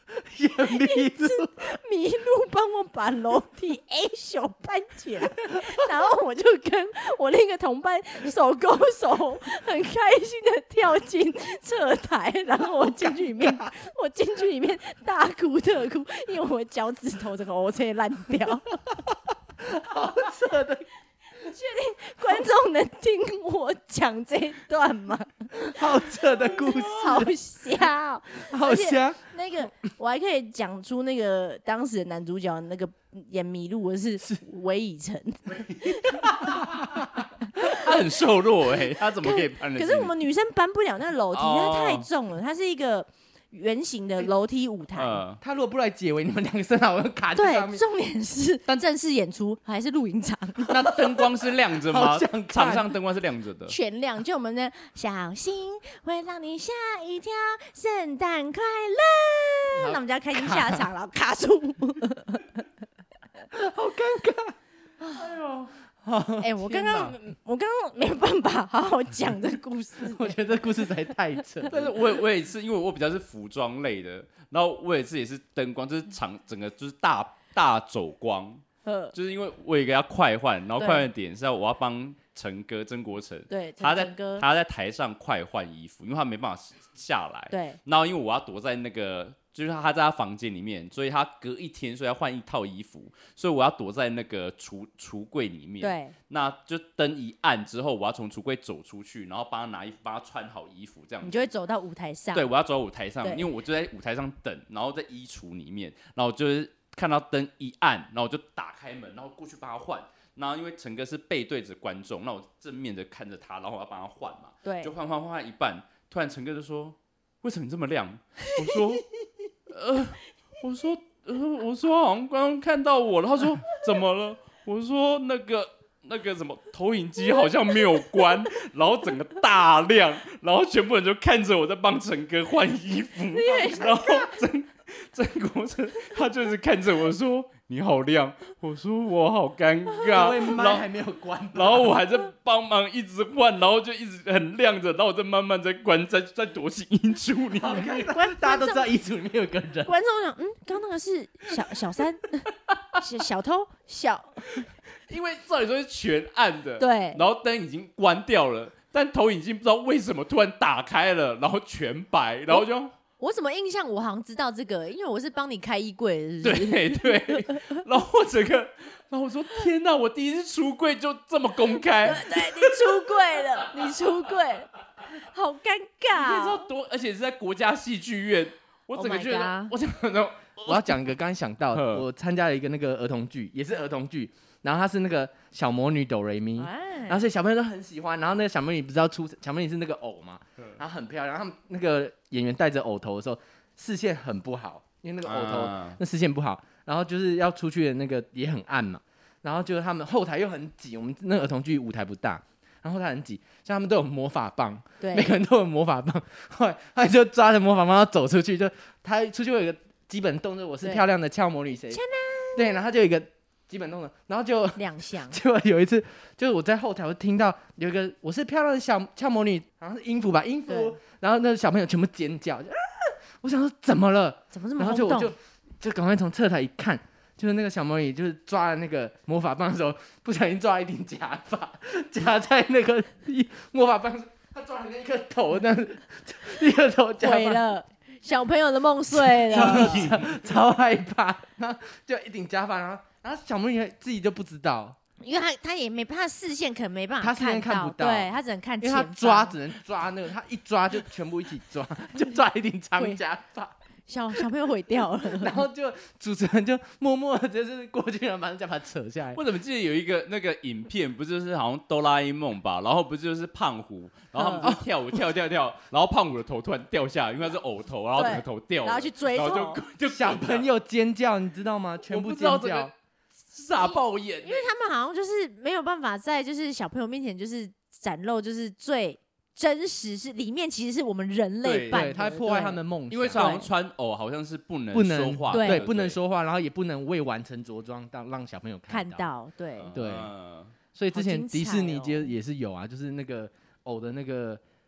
也迷住，迷路帮我把楼梯 A 手搬起来，然后我就跟我另一个同伴手勾手，很开心的跳进侧台，然后我进去里面，我进去里面大哭特哭，因为我脚趾头整个 O C 烂掉，好扯的。确定观众能听我讲这一段吗？好扯的故事，好笑哦、好瞎。那个我还可以讲出那个当时的男主角那个演迷路的是韦以诚，他很瘦弱哎、他怎么可以搬得可进去？是我们女生搬不了那楼梯，哦它太重了，它是一个圆形的楼梯舞台。嗯，他如果不来解围，你们两个圣诞老公公卡在上对，面，重点是但正式演出还是露营场那灯光是亮着吗好想看？场上灯光是亮着 的。全亮，就我们的小心会让你吓一跳，圣诞快乐，然后那我们就要开心下场 了，卡住。好尴尬。哎、我刚刚天哪我刚刚没办法好好讲这故事、 我觉得这故事实在太扯了。但是我也我也是，因为我比较是服装类的，然后我也是也是灯光，就是场整个就是大大走光，呃就是因为我有一个要快换，然后对快换的点是要我要帮陈哥曾国成，对，他在陈哥，他在台上快换衣服，因为他没办法下来，对，然后因为我要躲在那个，就是他在他房间里面，所以他隔一天，所以要换一套衣服，所以我要躲在那个橱橱柜里面。，对，那就灯一暗之后，我要从橱柜走出去，然后帮他拿衣服，帮他穿好衣服，这样你子。就会走到舞台上。对，我要走到舞台上对，因为我就在舞台上等，然后在衣橱里面，然后我就是看到灯一暗，然后我就打开门，然后过去帮他换。然后因为陈哥是背对着观众，那我正面的看着他，然后我要帮他换嘛。对就，换换换换一半，突然陈哥就说：“为什么你这么亮？”我说：“呃，我说呃，我说好像刚刚看到我了。”他说：“怎么了？”我说：“那个那个什么投影机好像没有关，然后整个大亮，然后全部人就看着我在帮陈哥换衣服，然后曾曾国成他就是看着我说。”你好亮，我说我好尴 因尬，为啊然后麦还没有关，然后我还在帮忙一直换，然后就一直很亮着，然后我再慢慢再关，再再躲进衣橱里 面。观大家都知道衣橱里面有个人，观众想，嗯，刚刚那个是小小三， 小小偷，小 因为照理说是全暗的，对然后灯已经关掉了，但投影镜不知道为什么突然打开了，然后全白，然后就我怎么印象我好像知道这个，因为我是帮你开衣柜，是不是？对对， 然后我整个，然后我说天哪，我第一次出柜就这么公开，你 对你出柜了，你出柜了，好尴可以知尬道哦。多，而且是在国家戏剧院，我 Oh 整个 my 觉得 God，我整个那种我要讲一个，刚刚想到的，呵我参加了一个那个儿童剧，也是儿童剧，然后它是那个小魔女哆瑞咪，然后哎，所以小朋友都很喜欢，然后那个小魔女不是要出，小魔女是那个偶嘛嗯，然后很漂亮，然后他们那个演员戴着偶头的时候，视线很不好，因为那个偶头、啊那视线不好，然后就是要出去的那个也很暗嘛，然后就是他们后台又很挤，我们那个儿童剧舞台不大，然后后台很挤，像他们都有魔法棒，对每，个人都有魔法棒， 后来他就抓着魔法棒要走出去，就他出去会有一个基本动作，我是对漂亮的俏魔女谁，对，然后他就有一个基本动作，然后就 亮相结果有一次，就是我在后台我听到有一个我是漂亮的小俏魔女，好像是音符吧，音对符，然后那小朋友全部尖叫，就啊！我想说怎么了，怎么这么然后就轰我就动？就赶快从侧台一看。就是那个小魔女，就是抓了那个魔法棒的时候，不小心抓了一顶假发，夹在那个一魔法棒，她抓了一个头，那样子， 一个头夹毁发，了，小朋友的梦碎 了。超害怕，然后就一顶假发，然后然后小魔女自己就不知道，因为他他也没他视线可能没办法他视线看看不到对他只能看因前为他方抓只能抓那个，他一抓就全部一起抓， 就抓一顶长假 发，小小朋友毁 掉了，然后就主持人就默默地就是过去，然后把那假发扯下来。我怎么记得有一个那个影片，不就是好像哆啦 A 梦吧？然后不就是胖虎，然后他们就跳舞跳跳跳，然后胖虎的头突然掉下来，因为他是偶头，然后整个头掉了，然后去追 然后头就，就小朋友尖叫，你知道吗？全部不知尖道这叫个，傻爆眼欸、因为他们好像就是没有办法在就是小朋友面前就是展露就是最真实是里面其实是我们人类对版对，的，他会破坏对他们的梦想，因为好像穿偶好像是不能不能说话的，对对不能说话，然后也不能未完成着装到让小朋友看到。到对，对嗯所以之好前精迪士尼彩哦街也是有啊，就是那个偶的那个